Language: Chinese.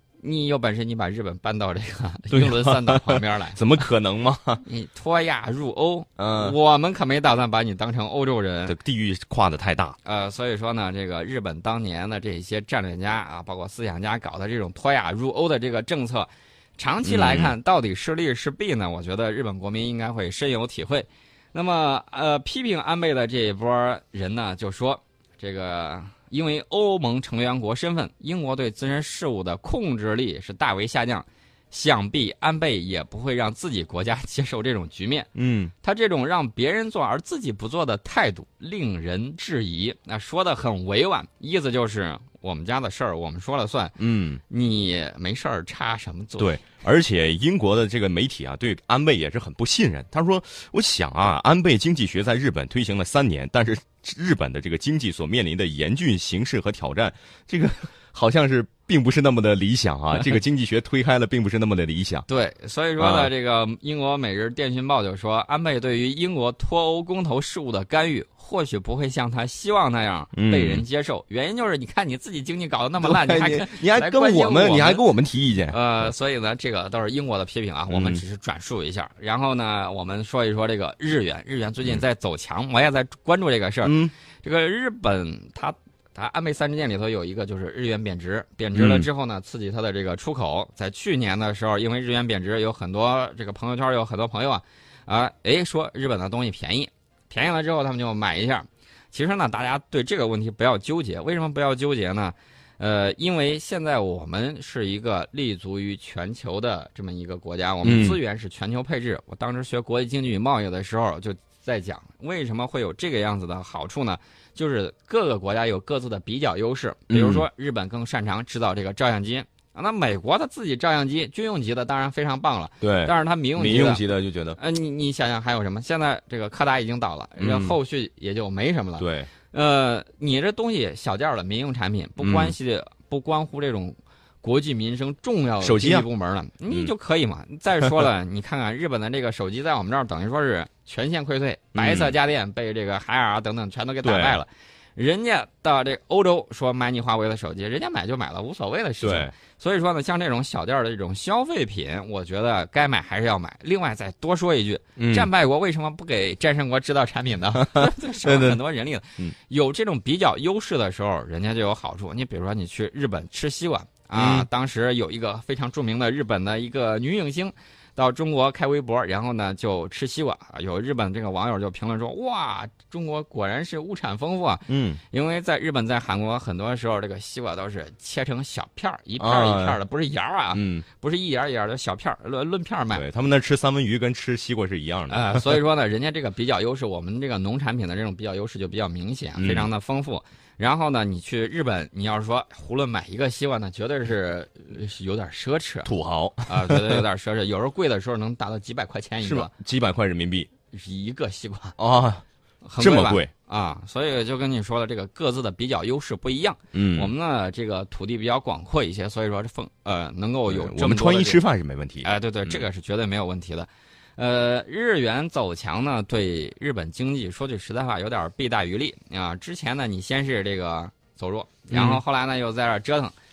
你有本事你把日本搬到这个 对呀，英伦三岛旁边来怎么可能嘛？你脱亚入欧， 嗯，我们可没打算把你当成欧洲人这。地域跨的太大，呃，所以说呢，这个日本当年的这些战略家啊，包括思想家搞的这种脱亚入欧的这个政策，长期来看到底是利是弊呢？我觉得日本国民应该会深有体会。那么，呃，批评安倍的这一波人呢，就说这个因为欧盟成员国身份，英国对自身事务的控制力是大为下降，想必安倍也不会让自己国家 接受这种局面。嗯他这种让别人做而自己不做的态度，令人质疑。那说的很委婉，意思就是我们家的事儿我们说了算，嗯，你没事儿插什么嘴？，对。而且英国的这个媒体啊，对安倍也是很不信任。他说：“我想啊，安倍经济学在日本推行了三年，但是日本的这个经济所面临的严峻形势和挑战，这个好像是并不是那么的理想 啊。这个经济学推开了，并不是那么的理想。对，所以说呢，啊这个英国《每日电讯报》就说，安倍对于英国脱欧公投事务的干预，或许不会像他希望那样嗯被人接受。原因就是你看你自己经济搞得那么烂，你还对跟你还来跟关心我们，我你还们跟我们提意见？呃，所以呢，这个都是英国的批评啊，我们嗯只是转述一下。然后呢，我们说一说这个日元，日元最近在走强，我也在关注这个事儿。嗯这个日本它它安倍三支箭里头有一个就是日元贬值，贬值了嗯之后呢，刺激它的这个出口。在去年的时候，因为日元贬值，有很多这个朋友圈有很多朋友啊啊，诶，说日本的东西便宜，便宜了之后他们就买一下。其实呢，大家对这个问题不要纠结。为什么不要纠结呢？呃，因为现在我们是一个立足于全球的这么一个国家，我们嗯资源是全球配置。我当时学国际经济与贸易的时候就在讲，为什么会有这个样子的好处呢？就是各个国家有各自的比较优势，比如嗯说日本更擅长制造这个照相机，啊那美国它自己照相机军用级的当然非常棒了，对，但是它民用民级的用，级的就觉得呃，你你想想还有什么？现在这个柯达已经倒了，然后嗯后续也就没什么了。对，呃，你这东西小件儿了，民用产品不嗯关系、不关乎这种国计民生重要的手经机啊济部门了，你嗯就可以嘛。再说 了，你看看日本的这个手机在我们这儿等于说是全线溃退，嗯白色家电被这个海尔啊等等全都给打败了。人家到这欧洲说买你华为的手机，人家买就买了，无所谓的事情对。，所以说呢，像这种小件儿的这种消费品，我觉得该买还是要买。另外再多说一句，嗯战败国为什么不给战胜国制造产 品呢？这省了对很多人力了嗯。有这种比较优势的时候，人家就有好处。你比如说，你去日本吃西瓜啊嗯，当时有一个非常著名的日本的一个女影星。到中国开微博，然后呢就吃西瓜。啊有日本这个网友就评论说：“哇，中国果然是物产丰富啊！嗯，因为在日本、在韩国，很多时候这个西瓜都是切成小片儿，一片啊儿一片儿的，不是芽儿啊，嗯，不是一芽儿一芽儿的小片儿，论论片儿卖。对他们那吃三文鱼跟吃西瓜是一样的。啊、所以说呢，人家这个比较优势，我们这个农产品的这种比较优势就比较明显，嗯非常的丰富。然后呢，你去日本，你要是说胡乱买一个西瓜呢，绝对是呃是有点奢侈土豪啊，绝对有点奢侈。有时候贵的时候能达到几百块钱一是吧个，？几百块人民币一个西瓜，啊，很这么吧贵？啊！所以就跟你说了，这个各自的比较优势不一样。嗯，我们呢，这个土地比较广阔一些，所以说这丰呃能够有对这哎我么们多穿的衣这吃饭是没问题。哎，对对，这嗯个是绝对没有问题的。呃，日元走强呢，对日本经济说句实在话，有点弊大于利啊。之前呢，你先是这个走弱，然后嗯后来呢又在这儿折腾，